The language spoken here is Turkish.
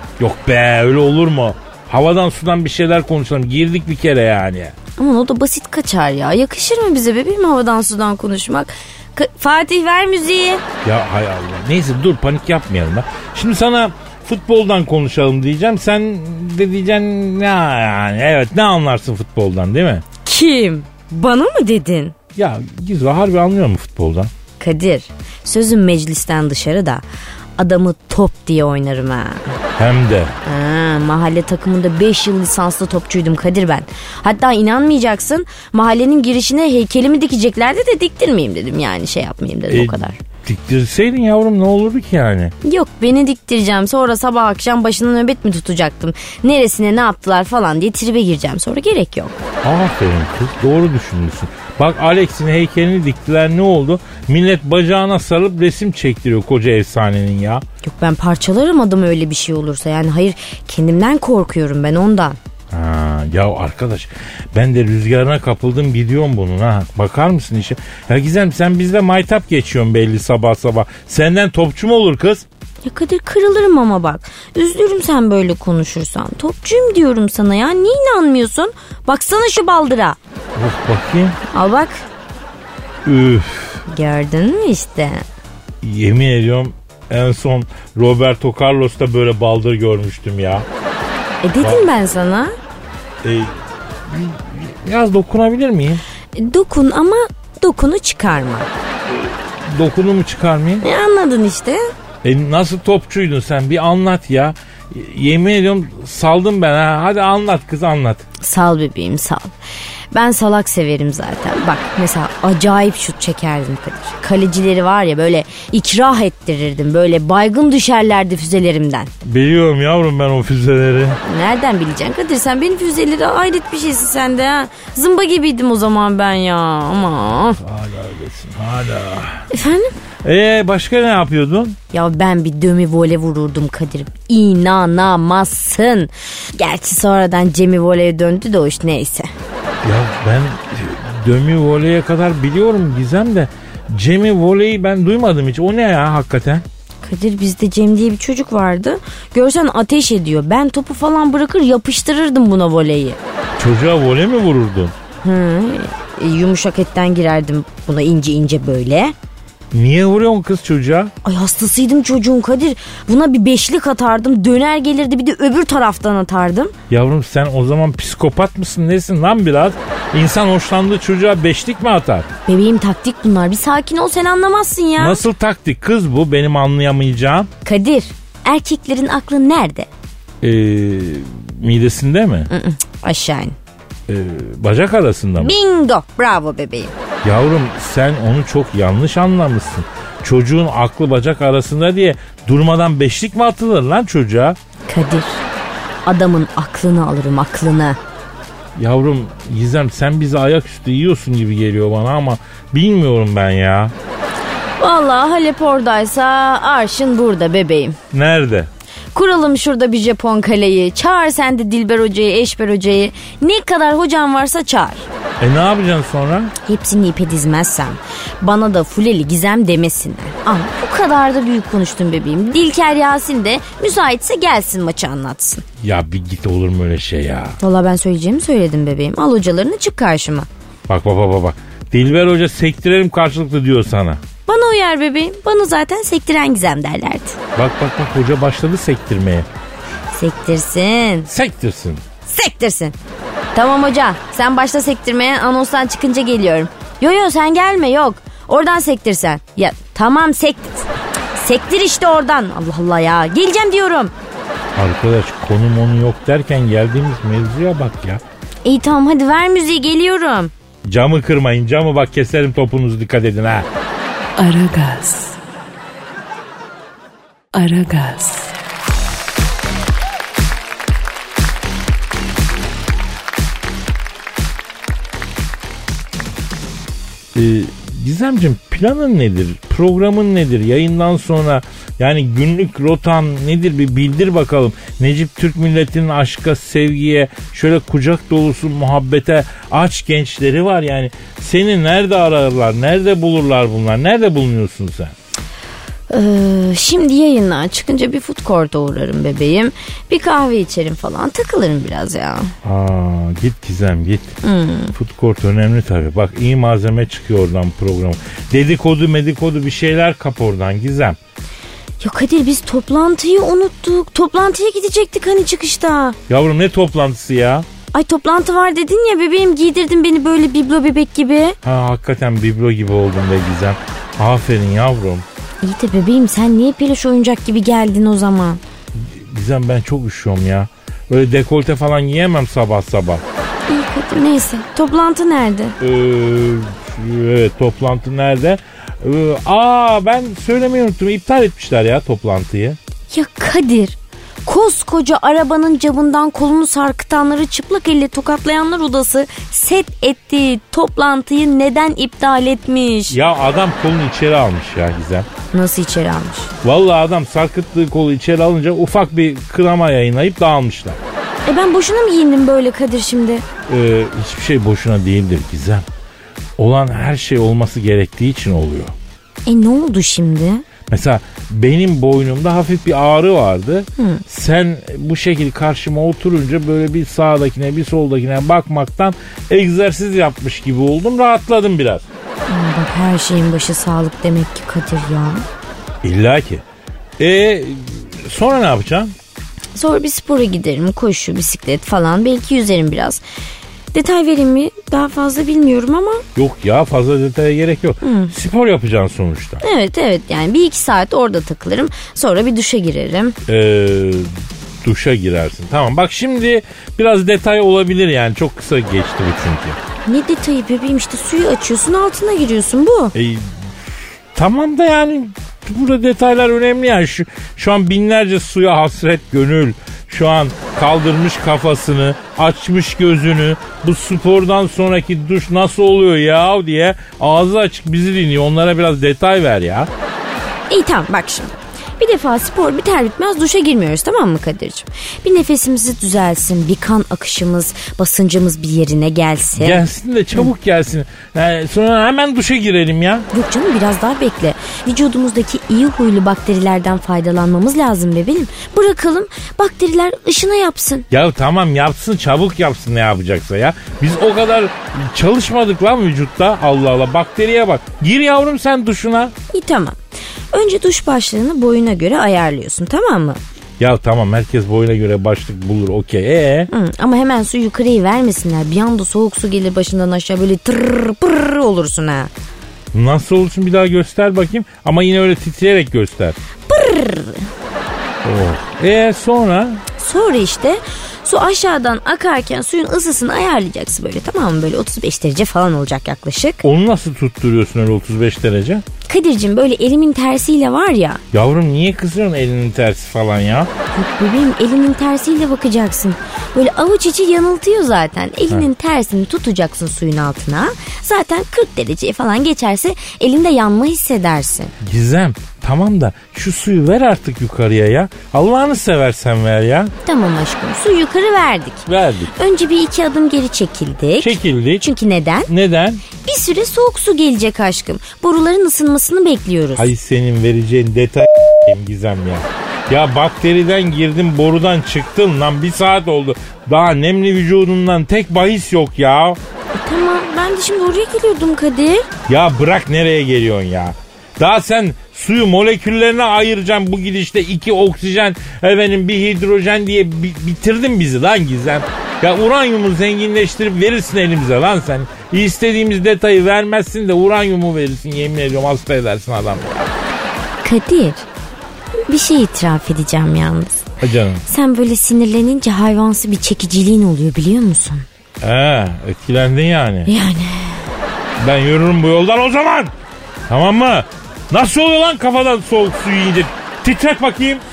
Yok be öyle olur mu? Havadan sudan bir şeyler konuşalım. Girdik bir kere yani. Aman o da basit kaçar ya. Yakışır mı bize bebeğim havadan sudan konuşmak? Ka- Fatih ver müziği. Ya hay Allah. Neyse dur panik yapmayalım. Ha. Şimdi sana futboldan konuşalım diyeceğim. Sen de diyeceksin ne yani evet ne anlarsın futboldan değil mi? Kim? Bana mı dedin? Ya Gizve harbi anlıyor mu futboldan? Kadir sözün meclisten dışarı da adamı top diye oynarım ha. Hem de Ha, mahalle takımında 5 yıl lisanslı topçuydum Kadir ben. Hatta inanmayacaksın mahallenin girişine heykelimi dikeceklerdi de diktirmeyeyim dedim yani şey yapmayayım dedim E, o kadar. Diktirseydin yavrum ne olurdu ki yani? Yok beni diktireceğim sonra sabah akşam başına nöbet mi tutacaktım? Neresine ne yaptılar falan diye tribe gireceğim sonra gerek yok. Aferin kız doğru düşünmüşsün. Bak Alex'in heykelini diktiler ne oldu? Millet bacağına sarılıp resim çektiriyor koca efsanenin ya. Yok ben parçalarım adamı öyle bir şey olursa yani hayır kendimden korkuyorum ben ondan. Ha, ya arkadaş ben de rüzgarına kapıldım gidiyorum bunun ha. Bakar mısın işe? Ya Gizem sen bizde maytap geçiyorsun belli sabah sabah. Senden topçu mu olur kız? Ya Kadir kırılırım ama bak. Üzülürüm sen böyle konuşursan. Topçuyum diyorum sana ya. Niye inanmıyorsun? Baksana şu baldıra. Of bakayım. Al bak. Üf Gördün mü işte? yemin ediyorum en son Roberto Carlos'ta böyle baldır görmüştüm ya. E dedim ben sana. E, biraz dokunabilir miyim? E, Dokun ama dokunu çıkarma. Dokunu mu çıkarmayayım? E anladın işte. E nasıl topçuydun sen bir anlat ya. Y- Yemin ediyorum saldım ben ha. Hadi anlat kız anlat. Sal bebeğim sal. Ben salak severim zaten. Bak mesela acayip şut çekerdim Kadir. Kalecileri var ya böyle ikrah ettirirdim. Böyle baygın düşerlerdi füzelerimden. Biliyorum yavrum ben o füzeleri. Nereden bileceksin Kadir sen benim füzeleri hayret bir şeysin sen de ha. Zımba gibiydim o zaman ben ya ama. Hala. Efendim? E başka ne yapıyordun? Ya ben bir dömi vole vururdum Kadir. İnanamazsın. Gerçi sonradan Cemi voleye döndü de o iş neyse. Ya ben dömü voleye kadar biliyorum Gizem de. Cem'i voleyi ben duymadım hiç. O ne ya hakikaten? Kadir bizde Cem diye bir çocuk vardı. Görsen ateş ediyor. Ben topu falan bırakır yapıştırırdım buna voleyi. Çocuğa voley mi vururdun? Hı. E, yumuşak etten girerdim buna ince ince böyle. Niye vuruyorsun kız çocuğa? Ay hastasıydım çocuğun Kadir. Buna bir beşlik atardım. Döner gelirdi bir de öbür taraftan atardım. Yavrum sen o zaman psikopat mısın nesin lan biraz? İnsan hoşlandığı çocuğa beşlik mi atar? Bebeğim taktik bunlar. Bir sakin ol sen anlamazsın ya. Nasıl taktik kız bu benim anlayamayacağım? Kadir erkeklerin aklı nerede? Ee, e, Midesinde mi? Aşağı in. Ee, bacak arasında mı? Bingo. Bravo bebeğim. Yavrum sen onu çok yanlış anlamışsın. Çocuğun aklı bacak arasında diye durmadan beşlik mi atılır lan çocuğa? Kadir. Adamın aklını alırım aklını. Yavrum Gizem sen bizi ayaküstü yiyorsun gibi geliyor bana ama bilmiyorum ben ya. Vallahi Halep oradaysa arşın burada bebeğim. Nerede? Kuralım şurada bir Japon kaleyi. Çağır sen de Dilber Hoca'yı, Eşber Hoca'yı. Ne kadar hocan varsa çağır. E ne yapacaksın sonra? Hepsini ipe dizmezsem bana da fuleli gizem demesinler. Ama bu kadar da büyük konuştun bebeğim. Dilker Yasin de müsaitse gelsin maçı anlatsın. Ya bir git olur mu öyle şey ya? Valla ben söyleyeceğimi söyledim bebeğim. Al hocalarını çık karşıma. Bak bak bak bak, bak. Dilber Hoca sektirelim karşılıklı diyor sana. Bana uyar bebeğim. Bana zaten sektiren gizem derlerdi. Bak bak bak hoca başladı sektirmeye. Sektirsin. Sektirsin. Sektirsin. Tamam hoca. Sen başta sektirmeye anonstan çıkınca geliyorum. Yo yo sen gelme yok. Oradan sektirsen. Ya tamam sektir. Sektir işte oradan. Allah Allah ya. Geleceğim diyorum. Arkadaş konum onu yok derken geldiğimiz mevzuya bak ya. İyi tamam hadi ver müziği geliyorum. Camı kırmayın camı bak keserim topunuzu dikkat edin ha. Aragaz. Aragaz. Ee, Gizemciğim planın nedir? Programın nedir? Yayından sonra yani günlük rotan nedir bir bildir bakalım. Necip Türk milletinin aşka, sevgiye, şöyle kucak dolusu muhabbete aç gençleri var yani. Seni nerede ararlar? Nerede bulurlar bunlar? Nerede bulunuyorsun sen? Ee, şimdi yayından çıkınca bir food court'a uğrarım bebeğim. Bir kahve içerim falan takılırım biraz ya. Aa, git Gizem git. Food court önemli tabii. Bak iyi malzeme çıkıyor oradan programı. Dedikodu medikodu bir şeyler kap oradan Gizem. Ya Kadir biz toplantıyı unuttuk. Toplantıya gidecektik hani çıkışta. Yavrum ne toplantısı ya? Ay toplantı var dedin ya bebeğim giydirdin beni böyle biblo bebek gibi. Ha hakikaten biblo gibi oldun be Gizem. Aferin yavrum. İyi de bebeğim sen niye peluş oyuncak gibi geldin o zaman? Gizem ben çok üşüyorum ya. Öyle dekolte falan giyemem sabah sabah. İyi Kadir neyse toplantı nerede? Ee, evet toplantı nerede? Ee, aa ben söylemeyi unuttum. İptal etmişler ya toplantıyı. Ya Kadir koskoca arabanın camından kolunu sarkıtanları çıplak elle tokatlayanlar odası set ettiği toplantıyı neden iptal etmiş? Ya adam kolunu içeri almış ya Gizem. Nasıl içeri almış? Vallahi adam sarkıttığı kolu içeri alınca ufak bir kınama yayınlayıp dağılmışlar. E ben boşuna mı giyindim böyle Kadir şimdi? Ee, hiçbir şey boşuna değildir Gizem. Olan her şey olması gerektiği için oluyor. E ne oldu şimdi? Mesela benim boynumda hafif bir ağrı vardı. Sen bu şekil karşıma oturunca böyle bir sağdakine bir soldakine bakmaktan egzersiz yapmış gibi oldum. Rahatladım biraz. Aa, bak her şeyin başı sağlık demek ki Kadir ya. İlla ki. E sonra ne yapacaksın? Sonra bir spora giderim koşu bisiklet falan belki yüzerim biraz. Detay vereyim mi? Daha fazla bilmiyorum ama Yok ya fazla detaya gerek yok. Spor yapacaksın sonuçta. evet evet yani bir iki saat orada takılırım. Sonra bir duşa girerim. Ee, duşa girersin. Tamam bak şimdi biraz detay olabilir yani. Çok kısa geçti bu çünkü. Ne detayı bebeğim işte suyu açıyorsun altına giriyorsun bu. E, tamam da yani burada detaylar önemli yani. Şu, şu an binlerce suya hasret gönül. Şu an kaldırmış kafasını, açmış gözünü. Bu spordan sonraki duş nasıl oluyor ya diye ağzı açık bizi dinliyor. Onlara biraz detay ver ya. İyi tamam bak şimdi. Bir defa spor biter bitmez duşa girmiyoruz tamam mı Kadir'cim? Bir nefesimizi düzelsin, bir kan akışımız, basıncımız bir yerine gelsin. Gelsin de çabuk gelsin. Yani sonra hemen duşa girelim ya. Yok canım biraz daha bekle. Vücudumuzdaki iyi huylu bakterilerden faydalanmamız lazım bebeğim. Bırakalım bakteriler ışına yapsın. Ya tamam yapsın çabuk yapsın ne yapacaksa ya. Biz o kadar çalışmadık lan vücutta. Allah Allah bakteriye bak. Gir yavrum sen duşuna. İyi tamam. Önce duş başlığını boyuna göre ayarlıyorsun tamam mı? Ya tamam herkes boyuna göre başlık bulur okey. Ee? Hı, ama hemen su yukarıyı vermesinler. Bir anda soğuk su gelir başından aşağı böyle tırr pırr olursun ha. Nasıl olsun bir daha göster bakayım. Ama yine öyle titreyerek göster. Oh. Ee sonra? Sonra işte Su aşağıdan akarken suyun ısısını ayarlayacaksın böyle tamam mı? Böyle 35 derece falan olacak yaklaşık. Onu nasıl tutturuyorsun öyle 35 derece? Kadir'cim böyle elimin tersiyle var ya. Yavrum niye kızıyorsun elinin tersi falan ya? Yok bebeğim elinin tersiyle bakacaksın. Böyle avuç içi yanıltıyor zaten. Elinin tersini tutacaksın suyun altına. Zaten 40 dereceye falan geçerse elinde yanma hissedersin. Gizem tamam da şu suyu ver artık yukarıya ya. Allah'ını seversen ver ya. Tamam aşkım suyu yukarı verdik. Verdik. Önce bir iki adım geri çekildik. Çekildik. Çünkü neden? Neden? Bir süre soğuk su gelecek aşkım. Boruların ısınmasını bekliyoruz. Ay senin vereceğin detay Gizem ya. Ya bakteriden girdin borudan çıktın lan bir saat oldu. Daha nemli vücudundan tek bahis yok ya. Tamam ben de şimdi oraya geliyordum Kadir. Ya bırak nereye geliyorsun ya? Daha sen suyu moleküllerine ayıracaksın bu gidişte iki oksijen efendim bir hidrojen diye bi- bitirdin bizi lan Gizem. Ya uranyumu zenginleştirip verirsin elimize lan sen. İstediğimiz detayı vermezsin de uranyumu verirsin yemin ediyorum hasta edersin adam. Kadir bir şey itiraf edeceğim yalnız. Ha canım. Sen böyle sinirlenince hayvansı bir çekiciliğin oluyor biliyor musun? He etkilendin yani. Yani Ben yürürüm bu yoldan o zaman. Tamam mı? Nasıl oluyor lan kafadan soğuk suyu yiyince? Titrek bakayım.